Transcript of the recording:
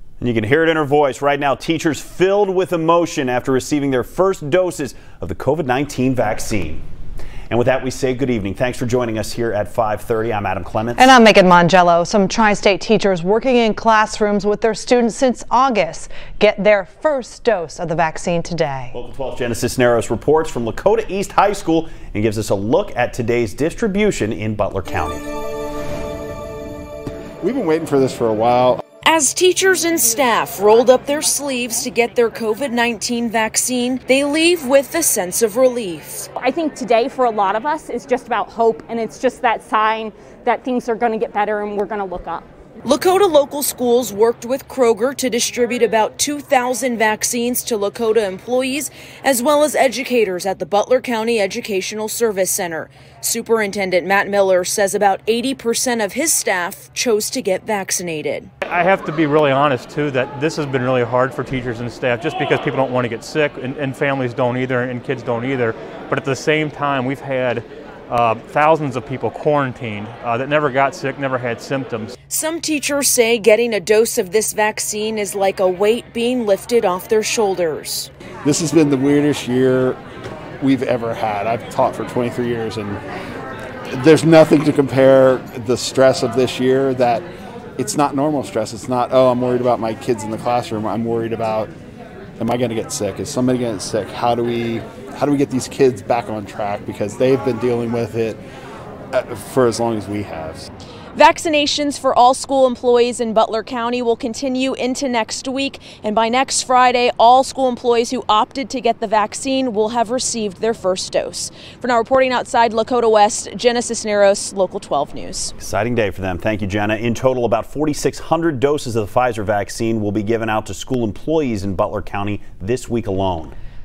And you can hear it in her voice right now. Teachers filled with emotion after receiving their first doses of the COVID 19 vaccine. And with that, we say good evening. Thanks for joining us here at 5:30. I'm Adam Clements. And I'm Megan Mongello. Some tri-state teachers working in classrooms with their students since August get their first dose of the vaccine today. Local 12 Jenna Cisneros reports from Lakota East High School and gives us a look at today's distribution in Butler County. We've been waiting for this for a while. As teachers and staff rolled up their sleeves to get their COVID 19 vaccine, they leave with a sense of relief. I think today for a lot of us is just about hope and it's just that sign that things are going to get better and we're going to look up. Lakota local schools worked with Kroger to distribute about 2,000 vaccines to Lakota employees as well as educators at the Butler County Educational Service Center. Superintendent Matt Miller says about 80% of his staff chose to get vaccinated. I have to be really honest too that this has been really hard for teachers and staff just because people don't want to get sick and, and families don't either and kids don't either. But at the same time, we've had uh, thousands of people quarantined uh, that never got sick, never had symptoms. Some teachers say getting a dose of this vaccine is like a weight being lifted off their shoulders. This has been the weirdest year we've ever had. I've taught for 23 years, and there's nothing to compare the stress of this year that it's not normal stress. It's not, oh, I'm worried about my kids in the classroom. I'm worried about, am I going to get sick? Is somebody getting sick? How do we how do we get these kids back on track because they've been dealing with it uh, for as long as we have. Vaccinations for all school employees in Butler County will continue into next week, and by next Friday, all school employees who opted to get the vaccine will have received their first dose. For now, reporting outside Lakota West, Jenna Cisneros, Local 12 News. Exciting day for them. Thank you, Jenna. In total, about 4,600 doses of the Pfizer vaccine will be given out to school employees in Butler County this week alone.